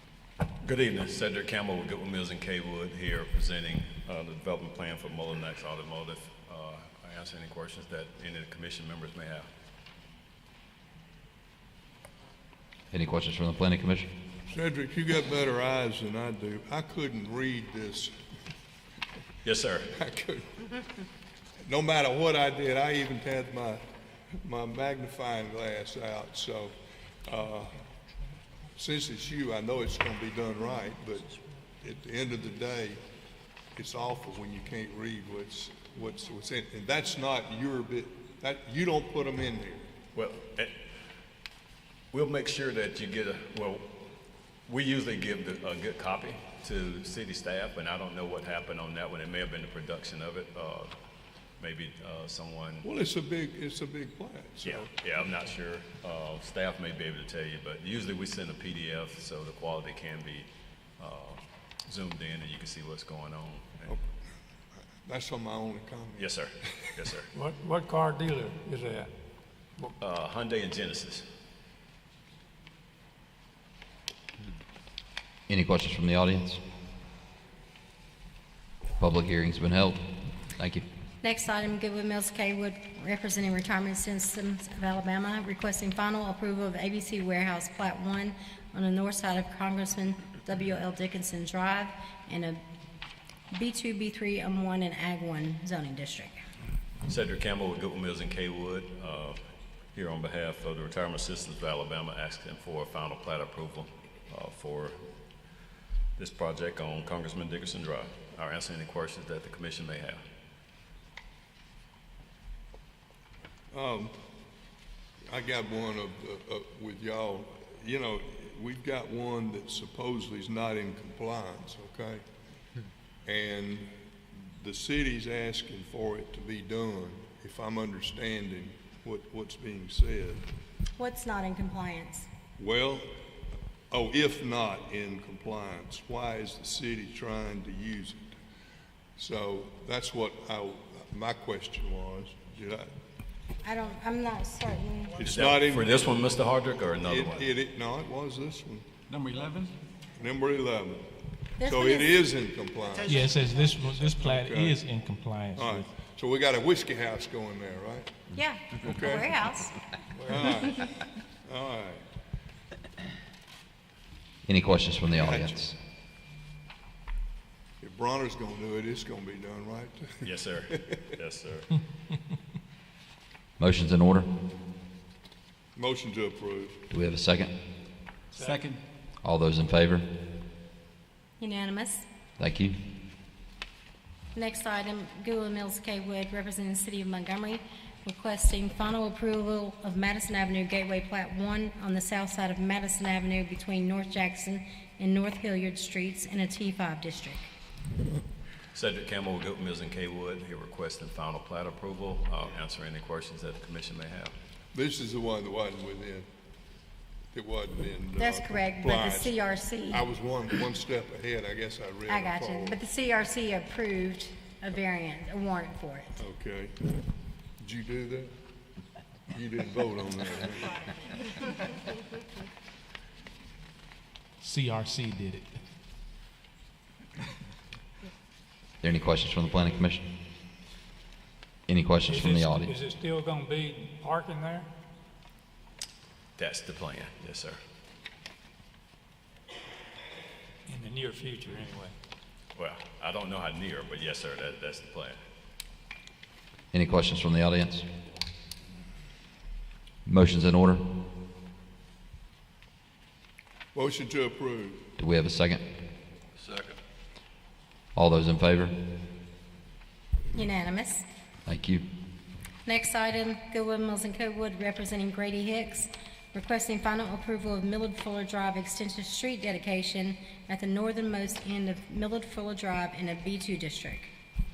Good evening, Cedric Campbell with Goodwin Mills and Kaywood here presenting uh, the development plan for Mullinax Automotive. Uh, I answer any questions that any of the commission members may have. Any questions from the planning commission? Cedric, you got better eyes than I do. I couldn't read this. Yes, sir. I couldn't. No matter what I did, I even had my, my magnifying glass out, so, uh, since it's you, I know it's gonna be done right, but at the end of the day, it's awful when you can't read what's, what's, what's in, and that's not your bit, that, you don't put them in here. Well, eh, we'll make sure that you get a, well, we usually give the- a good copy to city staff, and I don't know what happened on that one. It may have been the production of it, uh, maybe uh, someone Well, it's a big, it's a big plat, so. Yeah, yeah, I'm not sure. Uh, staff may be able to tell you, but usually we send a PDF so the quality can be, uh, zoomed in and you can see what's going on. And- That's on my only comment. Yes, sir. Yes, sir. What, what car dealer is that? Uh, Hyundai and Genesis. Any questions from the audience? Public hearing's been held. Thank you. Next item, Goodwood Mills Kaywood, representing Retirement Systems of Alabama, requesting final approval of ABC Warehouse Plat 1 on the north side of Congressman W.L. Dickinson Drive in a B2, B3, M1, um, and Ag 1 zoning district. Cedric Campbell with Goodwin Mills and Kaywood, uh, here on behalf of the Retirement Systems of Alabama, asking for a final plat approval, uh, for this project on Congressman Dickerson Drive. I'll answer any questions that the commission may have. I got one of, uh, uh, with y'all, you know, we've got one that supposedly is not in compliance, okay? And the city's asking for it to be done, if I'm understanding what, what's being said. What's not in compliance? Well, oh, if not in compliance, why is the city trying to use it? So that's what I, my question was, did I, I don't, I'm not certain. it's Is that not in. For this one, Mr. Hardrick, or another one? It, it, no, it was this one. Number 11? Number 11. This So one it is in compliance. Yeah, it says this, this plat is in compliance All with. right, so we got a whiskey house going there, right? Yeah, a Okay. warehouse. All right. Any questions from the audience? If Bronner's gonna do it, it's gonna be done right. Yes, sir. Yes, sir. Motion's in order. Motion to approve. Do we have a second? Second. All those in favor? Unanimous. Thank you. Next item, Gula Mills K. Wood, representing the City of Montgomery, requesting final approval of Madison Avenue Gateway Plat 1 on the south side of Madison Avenue between North Jackson and North Hilliard Streets in a T5 district. Cedric Campbell with Goodwin Mills and Kaywood, here requesting final plat approval. I'll answer any questions that the commission may have. This is the one that wasn't within, it wasn't in. uh, That's correct, but the compliance. I CRC, was one, one step ahead, I guess I read. I got you, forward. but the CRC approved a variant, a warrant for it. Okay. Did you do that? You didn't vote on that, huh? CRC did it. Are there any questions from the planning commission? Any questions Is from the it- audience? Is it still gonna be parking there? That's the plan. Yes, sir. In the near future, anyway. Well, I don't know how near, but yes, sir, that, that's the plan. Any questions from the audience? Motion's in order. Motion to approve. Do we have a second? Second. All those in favor? Unanimous. Thank you. Next item, Goodwood Mills and Coatwood, representing Grady Hicks, requesting final approval of Millard Fuller Drive Extensive Street dedication at the northernmost end of Millard Fuller Drive in a B2 district.